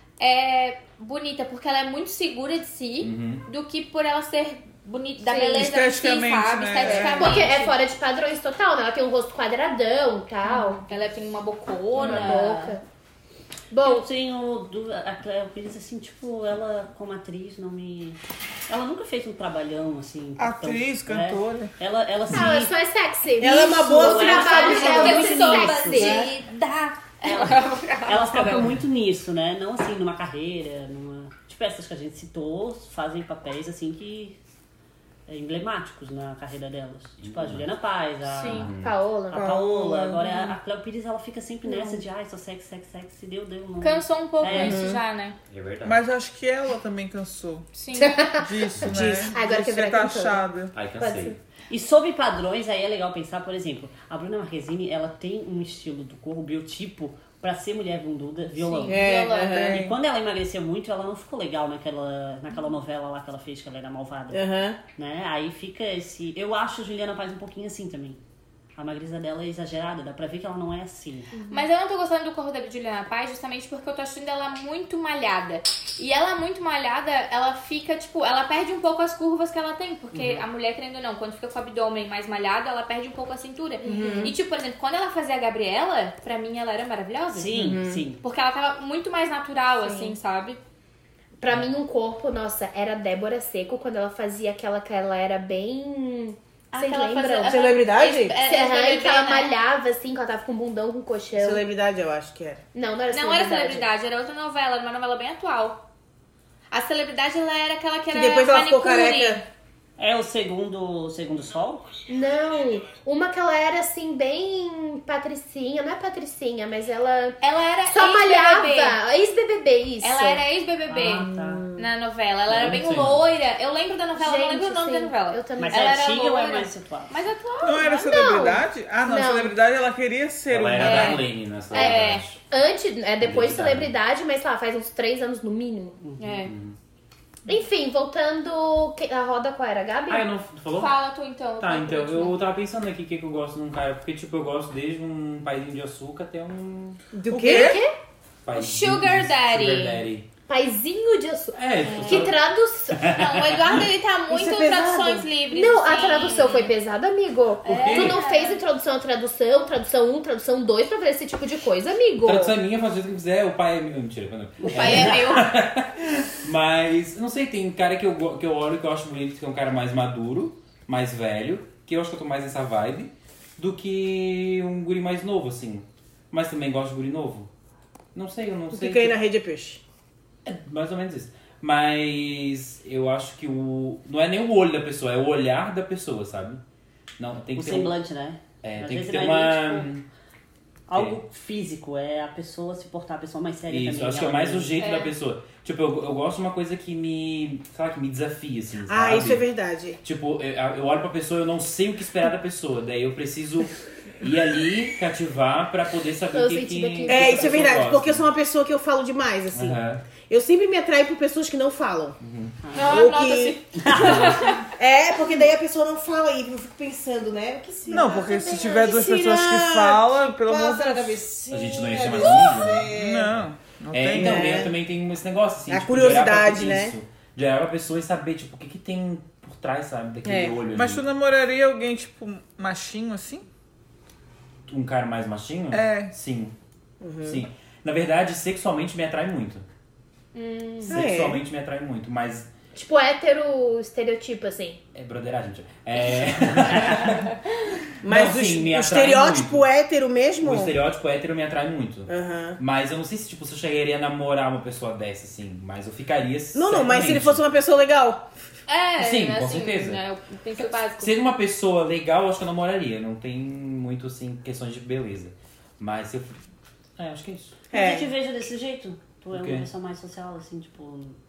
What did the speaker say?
é, bonita, porque ela é muito segura de si, Uhum. do que por ela ser bonita, da Sim. beleza em si, Esteticamente, sabe? né? Esteticamente. Porque é fora de padrões total, né? Ela tem um rosto quadradão e tal. Ela tem uma Uma bocona. boca. Eu Bom, tenho dúvida. A Cleo Pires, assim, tipo, ela como atriz não me. Ela nunca fez um trabalhão, assim. tão- Atriz, Então, né? cantora. Ela, ela se. ah, ela só é sexy. Ela é uma Isso, boa o filha, trabalho sabe? dela é Muito ser nisso, sexy. né? Dá. Elas focam muito nisso, né? Não assim numa carreira, numa. Tipo, essas que a gente citou fazem papéis assim que. é, emblemáticos na carreira delas. Tipo, a Juliana Paz, a, Sim. a Paola. Paola. Agora a Cleo Pires, ela fica sempre nessa de ai, sou sexy, sexy, sexy, deu, deu, não. Cansou um pouco Ah. É. isso já, né? É verdade. Mas acho que ela também cansou Sim. disso, né? Ah, agora De que ser virar cantora. taxada. Ai, Pode cansei. ser. E sobre padrões, aí é legal pensar, por exemplo, a Bruna Marquezine, ela tem um estilo do corpo, biotipo, pra ser mulher bunduda, violão. É, Violão. aham. E quando ela emagreceu muito, ela não ficou legal naquela, naquela novela lá que ela fez, que ela era malvada. É. Aham. né? Aí fica esse. Eu acho a Juliana Paz um pouquinho assim também. A magreza dela é exagerada, dá pra ver que ela não é assim. Mas eu não tô gostando do corpo da Juliana Paz justamente porque eu tô achando ela muito malhada. E ela é muito malhada, ela fica, tipo, ela perde um pouco as curvas que ela tem. Uhum. Porque a mulher, querendo ou não, quando fica com o abdômen mais malhado, ela perde um pouco a cintura. Uhum. E, tipo, por exemplo, quando ela fazia a Gabriela, pra mim ela era maravilhosa. Sim, sim. Porque ela tava muito mais natural, assim, sabe? Pra mim, um corpo, nossa, era a Débora Seco quando ela fazia aquela que ela era bem. Vocês Aquela lembram? Ah, fazia- Celebridade? É, Você é arranha BBB, que ela né? malhava assim, que ela tava com bundão com colchão. Celebridade, eu acho que é. era. Não, não era é. Não era celebridade, era outra novela, uma novela bem atual. A celebridade, ela era aquela que Que era depois ela ficou manicure. careca. É o segundo, o segundo sol? Não, uma que ela era assim, bem patricinha, não é patricinha, mas ela Ela era só ex-BBB. malhava. Ex-BBB, isso. Ela era ex-BBB Ah, tá. na novela. Ela era Não bem sei. loira. Eu lembro da novela, eu não Gente, lembro o nome sim, da novela. Eu também. Mas Ela é era antiga ou é loura. mais atual? Mas é claro. Não era celebridade? Ah, não, Não. celebridade ela queria ser Ela uma. era da Arlene né, nessa É. verdade. Antes, é depois Celebridade. de celebridade, mas sei lá, faz uns três anos no mínimo. É. Enfim, voltando. que- A roda qual era, Gabi? Ah, eu não tu falou? Fala tu então. Tá, fala então tu, último. eu tava pensando aqui o que, que eu gosto num cara, porque tipo, eu gosto desde um paizinho de açúcar até um Do O quê? paizinho Sugar de daddy. Sugar daddy. Paizinho de açúcar. É, tipo, Que só- tradução. Não, o Eduardo ele tá muito é pesado. traduções livres. Não, a assim. tradução foi pesada, amigo. É. quê? Tu não fez introdução à tradução, tradução 1, tradução 2 pra fazer esse tipo de coisa, amigo. Tradução é minha, faz o jeito que quiser, o pai é meu. Mentira, quando O pai é meu. Mas, não sei, tem cara que eu, go- que eu olho que eu acho bonito, que é um cara mais maduro, mais velho, que eu acho que eu tô mais nessa vibe, do que um guri mais novo, assim. Mas também gosto de guri novo. Não sei, eu não sei. Fiquei na rede é peixe. Mais ou menos isso. Mas eu acho que o. Não é nem o olho da pessoa, é o olhar da pessoa, sabe? Não, tem O que ter. um- semblante, né? É, tem Às que vezes ter não é uma. nem, tipo, Algo físico, é a pessoa se portar, a pessoa mais séria Isso, também. acho um que é ela mais o não- jeito da pessoa. Tipo, eu, eu gosto de uma coisa que me. Sei lá, que me desafia, assim. Ah, sabe? isso é verdade. Tipo, eu, eu olho pra pessoa, eu não sei o que esperar da pessoa. Daí eu preciso E ali cativar pra poder saber Eu o que, senti que daqui. que É, isso é pessoa verdade, gosta. porque eu sou uma pessoa que eu falo demais, assim. Aham. Eu sempre me atraio por pessoas que não falam. Ah, Ou nota-se. assim. que... é, porque daí a pessoa não fala e eu fico pensando, né? O que será? Não, porque se tiver duas Será? pessoas que falam, tipo, pelo amor de Passa na Deus. cabecinha. A gente não ia chamar Deus. de amigo, né? Não, não É, tem. então, né? eu também tem esse negócio, assim. A tipo, de olhar pra- curiosidade, né? isso, De olhar pra pessoa e saber, tipo, o que que tem por trás, sabe, daquele É, olho Mas tu ali. namoraria alguém, tipo, machinho assim? Um cara mais machinho? É. Sim. Uhum. Sim. Na verdade, sexualmente me atrai muito. Sexualmente me atrai muito, mas... Tipo, hétero estereotipo, assim. É broderagem, gente. É... Mas Não, sim, o, es- assim, me o atrai estereótipo muito. hétero mesmo? O estereótipo hétero me atrai muito. Aham. Mas eu não sei se, tipo, se eu chegaria a namorar uma pessoa dessa, assim. Mas eu ficaria. Não, não, mas se ele certamente. fosse uma pessoa legal. É, Sim, né, com assim, certeza. Né, o princípio um básico. Sendo uma pessoa legal, eu acho que eu namoraria. Não tem muito, assim, questões de beleza. Mas eu. É, acho que é isso. Mas É. eu te vejo desse jeito. Tu é quê? uma pessoa mais social, assim, tipo.